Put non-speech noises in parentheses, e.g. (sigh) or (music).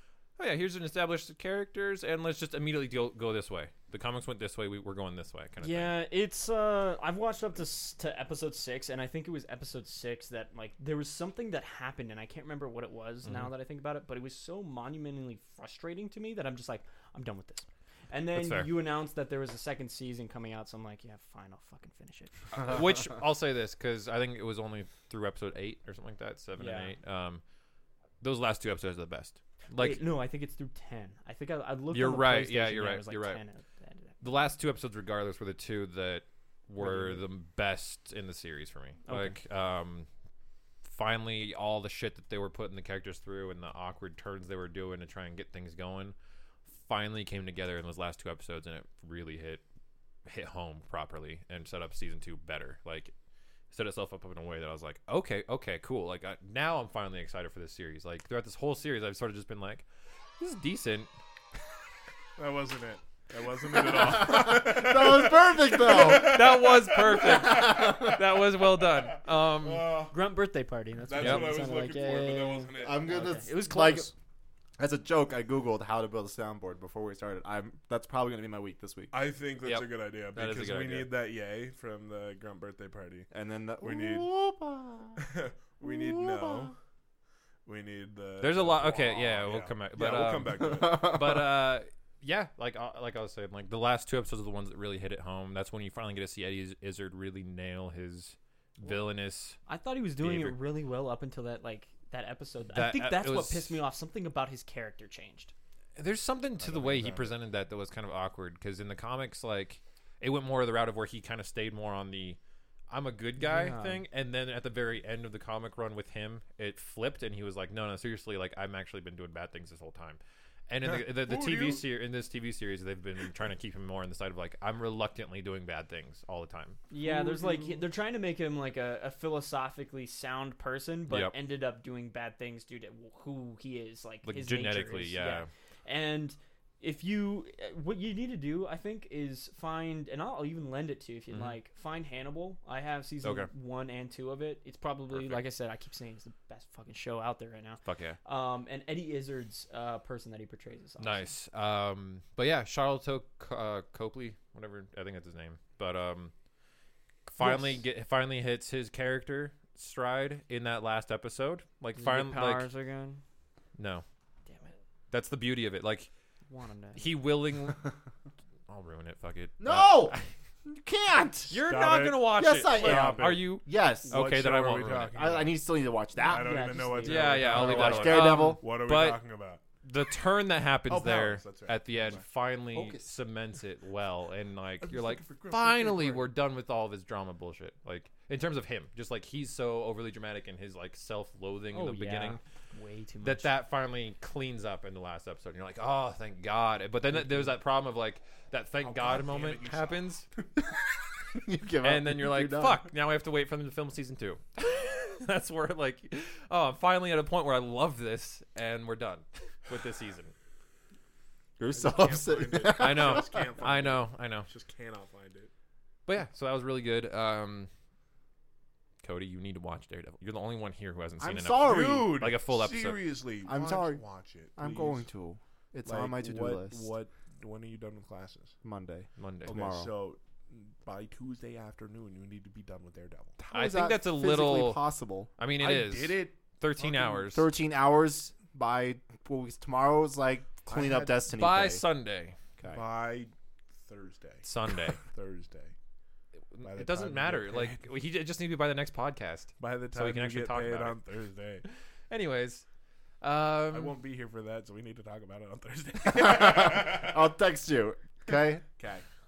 oh yeah, here's an established characters, and let's just immediately go, go this way. The comics went this way, we, we're going this way, kind of thing. Yeah, it's uh I've watched up to s- to episode 6 and I think it was episode 6 that like there was something that happened and I can't remember what it was Mm-hmm. now that I think about it, but it was so monumentally frustrating to me that I'm just like I'm done with this. And That's fair. then you announced that there was a second season coming out, so I'm like, yeah, fine, I'll fucking finish it. Which I'll say this because I think it was only through episode eight or something like that, seven Yeah. and eight. Um, those last two episodes are the best. Like Wait, no, I think it's through 10. I think I, I looked You're on the right, yeah, PlayStation, you're yeah, it right, was, like, you're right. 10 of that- the last two episodes, regardless, were the two that were the best in the series for me. Okay. Like, um, finally, all the shit that they were putting the characters through and the awkward turns they were doing to try and get things going finally came together in those last two episodes, and it really hit hit home properly and set up season two better. Like, set itself up in a way that I was like, okay, okay, cool. Like I, now I'm finally excited for this series. Like throughout this whole series, I've sort of just been like, this is decent. That wasn't it. It wasn't it at (laughs) all. that was perfect (laughs) though. that was perfect. That was well done. Um, Uh, Grunt birthday party. That's, that's Yep. what I was sounded looking like. Yeah, for, but yeah, that yeah. wasn't it. I'm gonna. It was Like, close. as a joke, I googled how to build a soundboard before we started. I'm. That's probably gonna be my week this week. I think that's Yep. a good idea That is a because good we idea. need that yay from the Grunt birthday (laughs) party. And then that, We need- (laughs) we need no. We need the. there's a lot. Okay, Wah, yeah, we'll come back. Yeah, But, we'll um, come back. To it. but uh, yeah, like uh, like I was saying, like the last two episodes are the ones that really hit it home. That's when you finally get to see Eddie Izzard really nail his villainous. I thought he was doing Behavior. it really well up until that like that episode. I That think ep- that's it what was- pissed me off. Something about his character changed. There's something to the way he presented that that was kind of awkward because in the comics, like it went more of the route of where he kind of stayed more on the I'm a good guy Yeah. thing, and then at the very end of the comic run with him, it flipped and he was like, "No, no, seriously, like I've actually been doing bad things this whole time." And in the, the, the Who TV you? series, in this TV series, they've been trying to keep him more on the side of like I'm reluctantly doing bad things all the time. Yeah, there's like he- they're trying to make him like a, a philosophically sound person, but Yep. ended up doing bad things due to who he is, like, Like his nature genetically, is- yeah. And if you, uh, what you need to do, I think, is find, and I'll even lend it to you if you like. Find Hannibal. I have season Mm-hmm. Okay. one and two of it. It's probably, Perfect. like I said, I keep saying it's the best fucking show out there right now. Fuck yeah. Um, and Eddie Izzard's uh, person that he portrays is awesome. Nice. Um, but yeah, Charlotte Co- uh, Copley, whatever I think that's his name. But um, finally Yes. get finally hits his character stride in that last episode. Like Does he get finally, like powers again. no, Damn it, that's the beauty of it. Like want him to. (laughs) he willing. I'll ruin it. Fuck it. Uh, no, you can't. Oh, you're Stop not it. gonna watch Yes, it. I Stop am. it. Are you? (laughs) Yes. What Okay, show then I are won't we ruin it. talking I, I about? need still need to watch I that. don't Yeah, even just know what. leave it. Yeah, yeah. I'll leave that. Watch alone. Daredevil. What are we But- (laughs) talking about? the turn that happens Oh, there balance, that's right. at the end Sorry. finally Focus. cements it well and like you're like looking for growth, finally growth, growth." we're done with all of his drama bullshit like in terms of him just like he's so overly dramatic and his like self-loathing Oh, in the beginning Oh, way too much. that that finally cleans up in the last episode and you're like oh thank god but then there was that problem of like that thank god, God damn it, moment you suck. happens (laughs) you give up. and then you're like done. fuck now i have to wait for them to film season two (laughs) that's where like oh i'm finally at a point where i love this and we're done with this season You're so Can't upset. find it. i know Just can't find i it. know i know Just cannot find it. But yeah, so that was really good. Um, Cody, you need to watch Daredevil. You're the only one here who hasn't seen I'm it. sorry. Dude, Like a full episode. Seriously, I'm watch- sorry. Watch it. I'm please. going to. It's Like, on my to-do what- list. What? When are you done with classes? Monday? Monday. Okay. Tomorrow. So by Tuesday afternoon, you need to be done with Daredevil. How I is think that that's a physically little- possible. I mean, it I is did it. 13 fucking hours. Thirteen hours by well, we- tomorrow's like clean I up had- destiny by day. Sunday. Okay. by Thursday. Sunday. Thursday. (laughs) By the it time doesn't you (laughs) matter. get Like he j- just need to be by the next podcast. By the time So we can you actually get talk paid about it. on Thursday, Anyways, um, I won't be here for that, so we need to talk about it (laughs) on Thursday. (laughs) (laughs) I'll text you. Okay. okay.